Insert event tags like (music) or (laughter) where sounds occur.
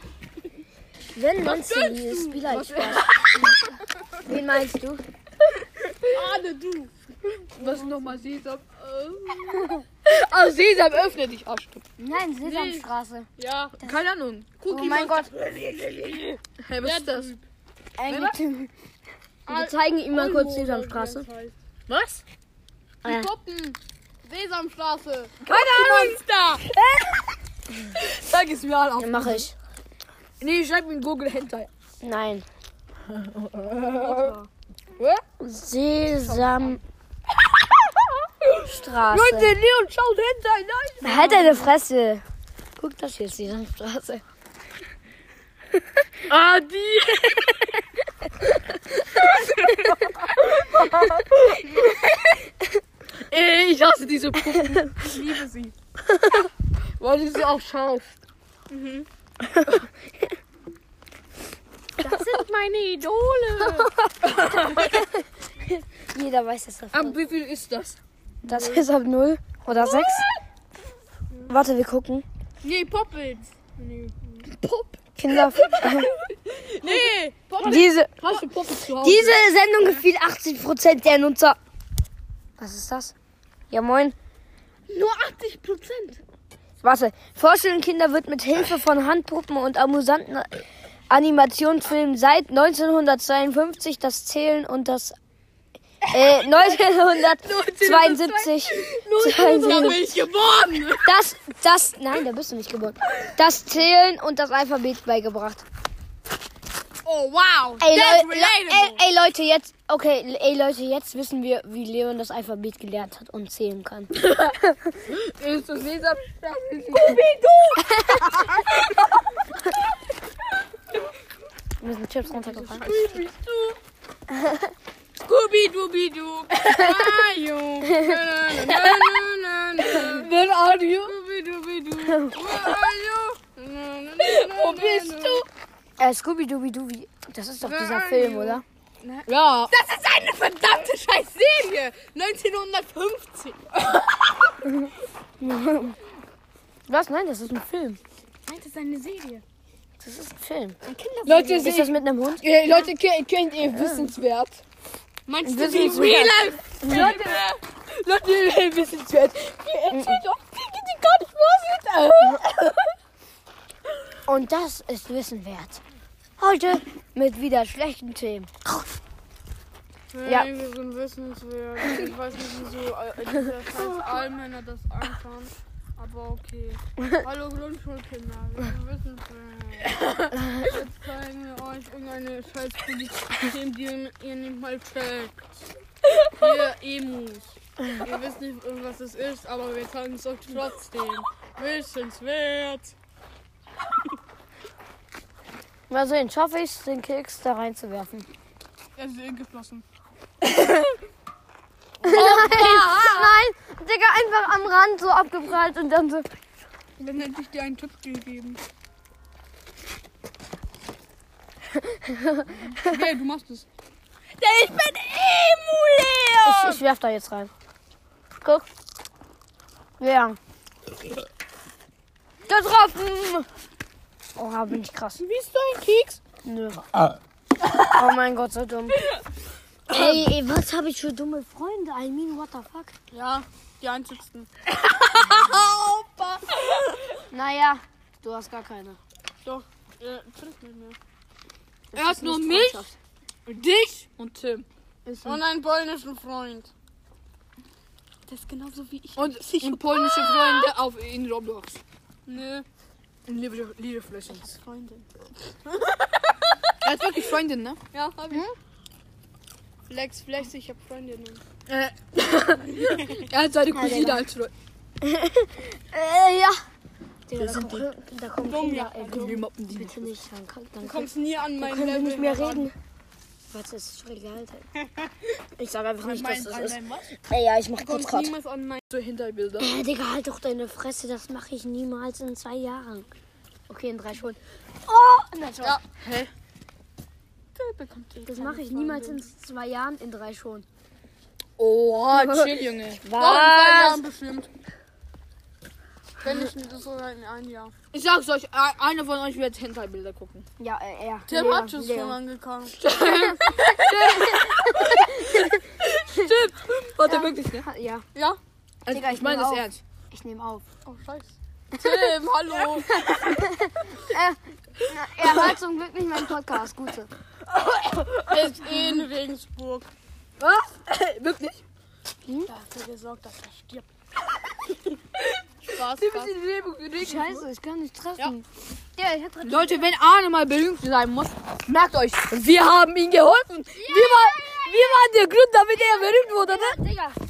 Wenn meinst du die Spieler Wen meinst du? (laughs) Was nochmal sieht, ob. Aus Ah, Sesam öffne dich, Arschstück. Nein, Sesamstraße. Ja. Keine Ahnung. Oh Cookie mein Gott. Hey, was ist das? Eigentlich. Äh, Wir zeigen ihm mal kurz Sesamstraße. Was? Ah, Äh, Puppen. Sesamstraße. (laughs) Zeig es mir alle auf. mach ich. Nee, schreib mir in Google Hentai. Nein. Hä? Sesamstraße. Leute, Leon schaut Hentai. Nein. Halt deine Fresse. Guck, das hier ist Sesamstraße. Ah, (laughs) die. Ey, ich hasse diese Puppen. Ich liebe (laughs) sie. Weil die sind auch scharf. Das sind meine Idole. Jeder weiß, dass das Aber wie viel ist das? Das ist ab 0 oder 6. Warte, wir gucken. Nee, Poppins. Nee. Pop. Kinder. Nee, Poppins. diese, Hast du Puppen zu Hause? diese Sendung gefiel 80% der Nutzer. Was ist das? Ja, moin. Nur 80 Prozent. Warte. Vorstellung Kinder wird mit Hilfe von Handpuppen und amüsanten Animationsfilmen seit 1952 das Zählen und das. Äh, (laughs) 1972. 1972. Da bin ich geboren. Das, das, nein, da bist du nicht geboren. Das Zählen und das Alphabet beigebracht. Oh, wow. Ey, That's Leu ey, relatable. ey Leute, jetzt, okay, ey Leute, jetzt wissen wir, wie Leon das Alphabet gelernt hat und zählen kann. Ist das Sesam? Wir müssen Chips runtergefahren. Scooby-Dooby-Doo. Mario. Na, na, na, na, na. Wenn Audio. Scooby-Dooby-Doo. Mario. Na, na, na, na, Wo bist na, du? Äh, scooby dooby dooby das ist doch dieser Nein. Film, oder? Ja. Das ist eine verdammte Scheißserie. 1950. Was? Nein, das ist ein Film. Nein, das ist eine Serie. Das ist ein Film. Leute, es Ist das mit einem Hund? Ey, äh, Leute, ke- kennt ihr Wissenswert? Meinst du Das die ist- Real Life? Leute, Leute, ihr Wissenswert. Ihr erzählt doch Dinge, die gar nicht wahr sind. (laughs) Und das ist Wissen wert. Heute mit wieder schlechten Themen. Ja. Nein, wir sind wissenswert. Ich weiß nicht, wieso äh, dieser scheiß Allmänner das anfangen. Aber okay. Hallo Grundschulkinder, wir sind wissenswert. Jetzt zeigen wir euch irgendeine scheiß Politik, die ihr nicht mal checkt. Ihr Emus. Ihr wisst nicht, was es ist, aber wir zeigen es euch trotzdem. Wissenswert. Mal sehen, schaffe ich es, den Keks da (laughs) reinzuwerfen. Es ist geflossen. Nein, Digga, einfach am Rand so abgeprallt und dann so. Dann hätte ich dir einen Tipp (laughs) gegeben. Hey, du machst es. Ich bin Emu Ich, ich werf da jetzt rein. Guck. Ja. Getroffen! Oha, bin Oh, ich krass. Bist du ein Keks? Nö. Oh mein Gott, so dumm. Ey, ey was habe ich für dumme Freunde? I mean, what the fuck? Ja, die einzigsten. Naja, du hast gar keine. Doch, äh, trifft nicht mehr. Er hat nur mich, dich und Tim. Und einen polnischen Freund. Das ist genauso wie ich. Und, und polnische Freunde auf, in Roblox. Nö, In Liebe, Liebeflächen. Freundin. Er hat wirklich Freundin, ne? Ja, hab ich. Flex, flex, ich hab ne? Freundinnen. Äh, er hat seine Cousine als Freundin. Äh, ja. Digga, da, kommt, da kommen Dumm, Kinder, ja. ey, Wir dumm. moppen die. Bitte nicht, dann, kann- dann Du kommst nie an mein können wir Level. nicht mehr heran. reden. Warte, es ist schon egal. Ich sag einfach nicht, dass Mein, das an ist. dein was? Du Ey, ja, ich mach kurz kommst Cut. niemals an mein. So Hinterbilder. Äh, Digga, halt doch deine Fresse, das mache ich niemals in zwei Jahren. Okay, in drei schon. Oh, na schon. Ja. Hä? Das mache ich niemals in zwei Jahren, in drei schon. (laughs) Oha, Oh, chill, Junge. Warum bestimmt? Wenn ich das sogar in ein Jahr. Ich sag's euch, e- einer von euch wird Hinterbilder gucken. Ja, äh, er. Der Leon, hat es schon Leon. angekommen. Stimmt. Warte, wirklich, ne? Ja. Also, Digga, ich ich bin meine Also, das auch. ernst. Ich nehme auf. Oh, scheiße. Tim, (laughs) hallo. Er hört zum Glück nicht meinen Podcast. Gute. Ist in Regensburg. Was? Wirklich? Hm? Dafür gesorgt, dass er stirbt. Spaß, Tim Spaß. ist in Regensburg. Scheiße, ich kann nicht treffen. Ja, ich hab grad Leute, wenn Arne mal berühmt sein muss, merkt euch, wir haben ihm geholfen. wir, waren, wir waren der Grund, damit er berühmt wurde, ne? Digga.